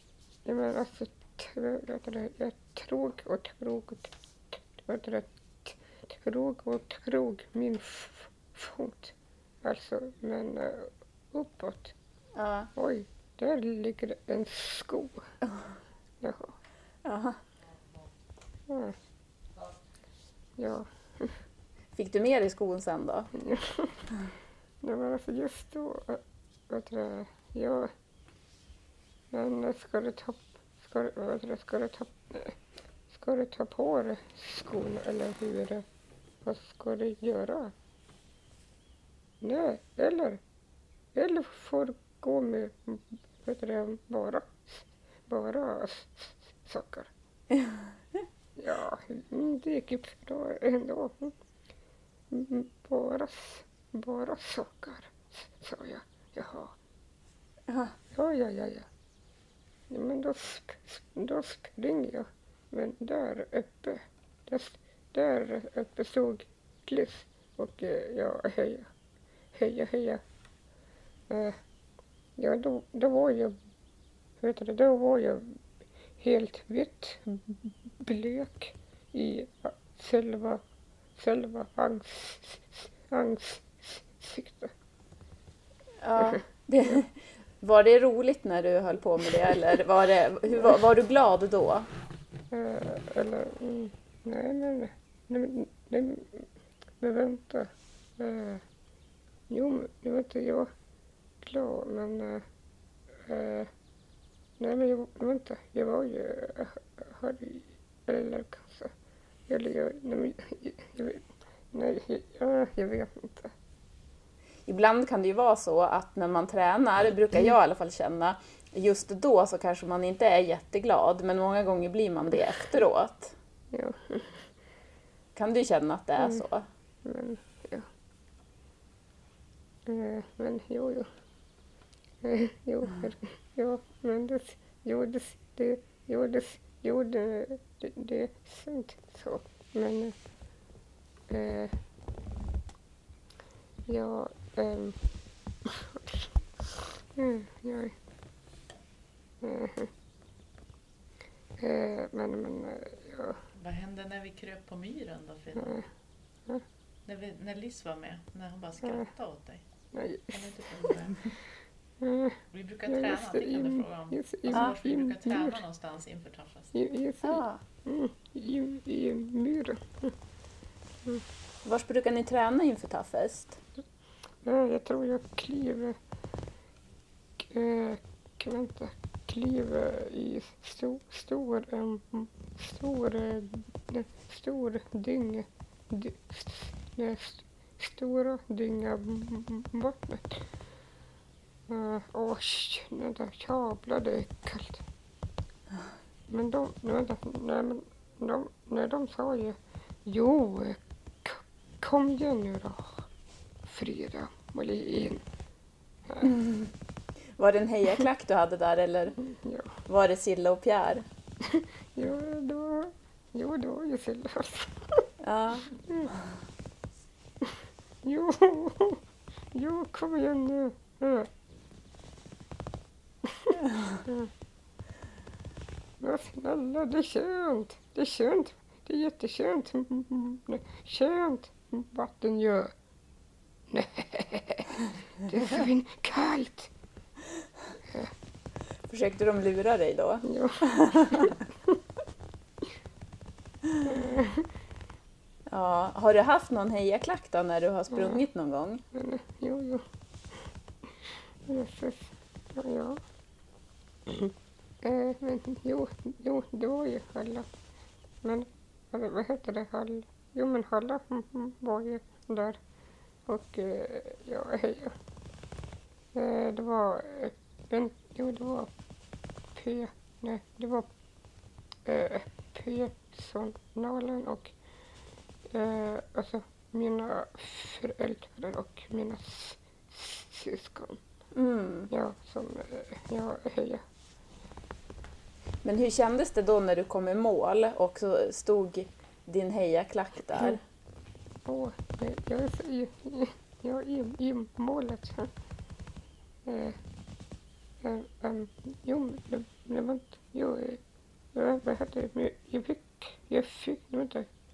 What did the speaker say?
ja, men alltså, tro- vad heter det, jag trog och trog och t- vad heter det, t- trog och trog min f- fot. Alltså, men eh, uppåt. Ja. Oj, där ligger en sko. Jaha. Jaha. Ja. Ja. Fick du med dig skon sen då? Nej men alltså just då, äh, vad heter det, jag... Men äh, ska du ta, ska, du- vad heter det, ska du ta, äh, ska du ta på dig skorna eller hur? äh, Vad ska du göra? Nej, eller, eller får du gå med, vad heter det, bara, bara s- s- sockar. Ja, mm, det gick ju bra ändå. Mm, Bara s- bara sockar, sa jag. Jaha. Jaha. Ja, ja, ja, ja. ja men då, sp- sp- då springer jag. Men där uppe, där, s- där uppe stod Cliff och eh, jag heja, heja, heja. Eh, ja, då, då var jag, vet du, då var jag helt vitt blek i a- själva, själva ans, ans, ansiktet. Ja. Det, var det roligt när du höll på med det eller var, det, hur, var, var du glad då? Eh, eller, mm, nej men, nej, men- nej, men- men vänta. Eh, jo, men nu var inte jag klar, men, eh, eh, nej men jag, vänta, jag var ju, eh, hade, ju- eller kanske, eller jag, nej men, jag, jag, vet- nej, jag, jag vet inte. Ibland kan det ju vara så att när man tränar, brukar jag i alla fall känna, just då så kanske man inte är jätteglad men många gånger blir man det efteråt. Ja, Kan du känna att det är Mm. så? men, ja. Eh, men jo, jo. Eh, jo, her, jo, men det, jo, det, det, jo, det, jo, det, det, det är sant så. Men, eh, ja, ehm, mm, ja. Eh, eh, men, men, eh, ja, Vad hände när vi kröp på myren då Frida? nej, Mm. När, vi, när Liz var med? När hon bara skrattade åt dig? nej. Kan du inte fråga det? Mm. eh. Vi brukar Ja, träna, just det. det kan du In- fråga om. just- in- Alltså, vi brukar in- träna någonstans inför Toughest. I, i, Ja. mm, i, i en myr. Vars brukar ni träna inför Toughest? Ja, jag tror jag kliver... k- eh, k- Vänta. Kliver i stor... Stor... em, Stor... eh, ne- Stor dynga... dy- s- ne- s- Stora dynga m- m- vattnet. Eh, Åh, sh- den där jävlar det är kallt. Men de... nej, Vänta, nej men... De, nej, de sa ju... Jo, eh, k- kom igen nu då. Frida Molin. Var det en hejaklack du hade där eller Ja, var det Silla och Pierre? ja då... Jo, det var ju Silla. Ja. Jo, jo, kom igen nu. Ja. Ja. Men snälla, det är skönt. Det är skönt. Det är jätteskönt. Mm, Skönt vatten gör. Nej, det är svinkallt. Försökte de lura dig då? Jo, Ja. Har du haft någon hejaklack då när du har sprungit någon gång? men, jo, jo. Jösses. Ja, ja. Eh, men jo, jo, det var ju Halla. Men eller, vad heter det? Hall? Jo, men Halla mm, mm, var ju där. Och eh, ja, hej. ja. Eh, det var... eh, Men, jo, det var P... Nej, det var eh, P-sonalen och eh, alltså mina föräldrar och mina s- s- syskon. Mm. Ja, som... eh, Ja, hej. ja. Men hur kändes det då när du kom i mål och så stod din hejaklack där? Åh, nej, jag är så i, i, jag är i, i målet. Eh, eh, ehm, jo, men det- det var inte... Jo, eh, vad vad hette det? Jag fick... Jag fick... Vänta.